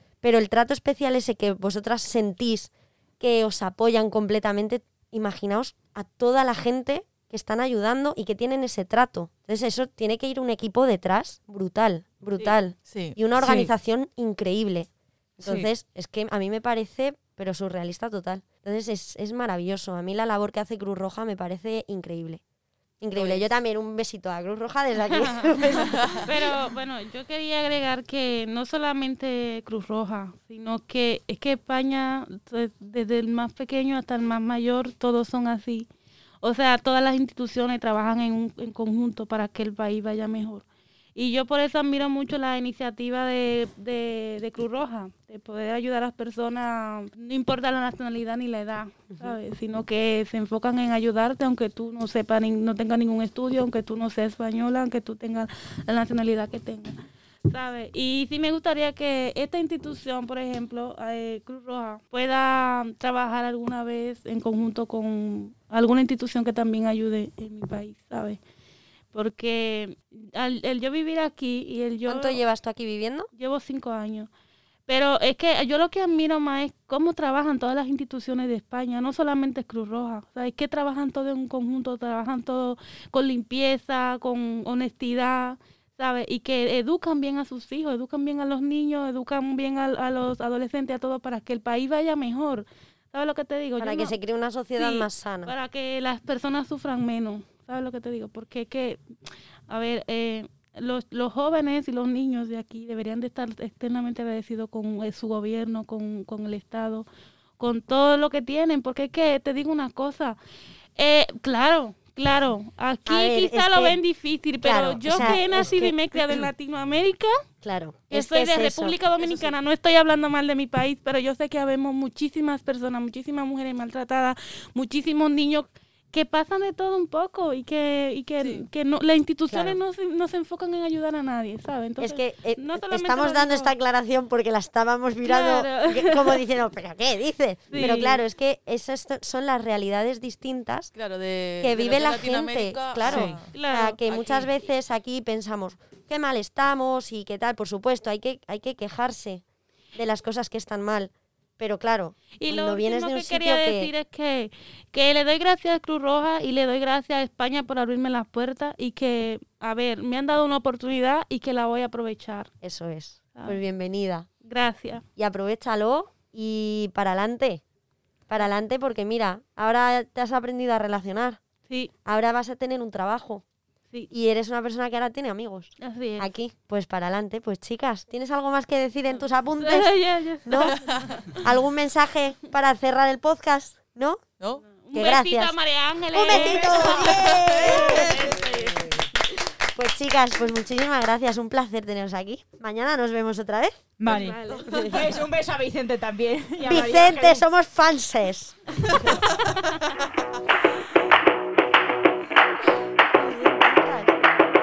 pero el trato especial ese que vosotras sentís que os apoyan completamente imaginaos a toda la gente que están ayudando y que tienen ese trato entonces eso tiene que ir un equipo detrás brutal brutal Sí. y una Sí. organización increíble. Sí. Entonces, es que a mí me parece, pero surrealista total. Entonces, es, es maravilloso. A mí la labor que hace Cruz Roja me parece increíble. Increíble. Pues- Yo también un besito a Cruz Roja desde aquí. Pero bueno, yo quería agregar que no solamente Cruz Roja, sino que es que España, de- desde el más pequeño hasta el más mayor, todos son así. O sea, todas las instituciones trabajan en, un- en conjunto para que el país vaya mejor. Y yo por eso admiro mucho la iniciativa de, de- de Cruz Roja, de poder ayudar a las personas, no importa la nacionalidad ni la edad, ¿sabes? sino que se enfocan en ayudarte aunque tú no sepas, ni- no tengas ningún estudio, aunque tú no seas española, aunque tú tengas la nacionalidad que tengas. ¿sabes? Y sí me gustaría que esta institución, por ejemplo, eh, Cruz Roja, pueda trabajar alguna vez en conjunto con alguna institución que también ayude en mi país, ¿sabes? Porque al- el yo vivir aquí y el yo... ¿Cuánto llevas tú aquí viviendo? Llevo cinco años. Pero es que yo lo que admiro más es cómo trabajan todas las instituciones de España, no solamente Cruz Roja. O sea, es que trabajan todo en un conjunto, trabajan todo con limpieza, con honestidad, ¿sabes? Y que educan bien a sus hijos, educan bien a los niños, educan bien a, a los adolescentes, a todos, para que el país vaya mejor. ¿Sabes lo que te digo? Para Yo que no- se cree una sociedad Sí, más sana. para que las personas sufran menos, ¿sabes lo que te digo? Porque es que, a ver, eh, los, los jóvenes y los niños de aquí deberían de estar externamente agradecidos con eh, su gobierno, con, con el Estado, con todo lo que tienen, porque es que, te digo una cosa, eh, claro. Claro, aquí A ver, quizá es lo que- ven difícil, pero claro, o yo sea, que he es nacido que- y me he criado en Latinoamérica, Claro. que es soy que de es eso. República Dominicana, no estoy hablando mal de mi país, pero yo sé que habemos muchísimas personas, muchísimas mujeres maltratadas, muchísimos niños que pasan de todo un poco y que, y que, Sí. que no, las instituciones Claro. no, se, no se enfocan en ayudar a nadie, ¿sabes? Entonces, es que eh, no solamente estamos lo dando digo- esta aclaración porque la estábamos mirando Claro. que- como diciendo, ¿pero qué dices? Sí. Pero claro, es que esas son las realidades distintas Claro, de, que de lo vive es la gente, Latinoamérica claro. a- Sí. O sea, Claro. ah, que muchas aquí. veces aquí pensamos, qué mal estamos y qué tal, por supuesto, hay que, hay que quejarse de las cosas que están mal. Pero claro, Y cuando lo vienes último de un que sitio quería decir que... es que, que le doy gracias a Cruz Roja y le doy gracias a España por abrirme las puertas y que, a ver, me han dado una oportunidad y que la voy a aprovechar. Eso es. Ah. Pues bienvenida. Gracias. y aprovechalo y para adelante. Para adelante porque mira, ahora te has aprendido a relacionar, Sí, ahora vas a tener un trabajo sí, y eres una persona que ahora tiene amigos. así es. Aquí, pues para adelante, pues chicas, ¿tienes algo más que decir en tus Ya, apuntes? ya, ya está. ¿No? ¿Algún mensaje para cerrar el podcast? ¿No? ¿no? Un que besito gracias. a María Ángeles. Eh, ¡Un besito! ¡Bien! Pues chicas, pues muchísimas gracias, un placer teneros aquí. Mañana nos vemos otra vez. Vale. Vale. Pues un beso a Vicente también. y a María Vicente, Ángeles. somos fanses.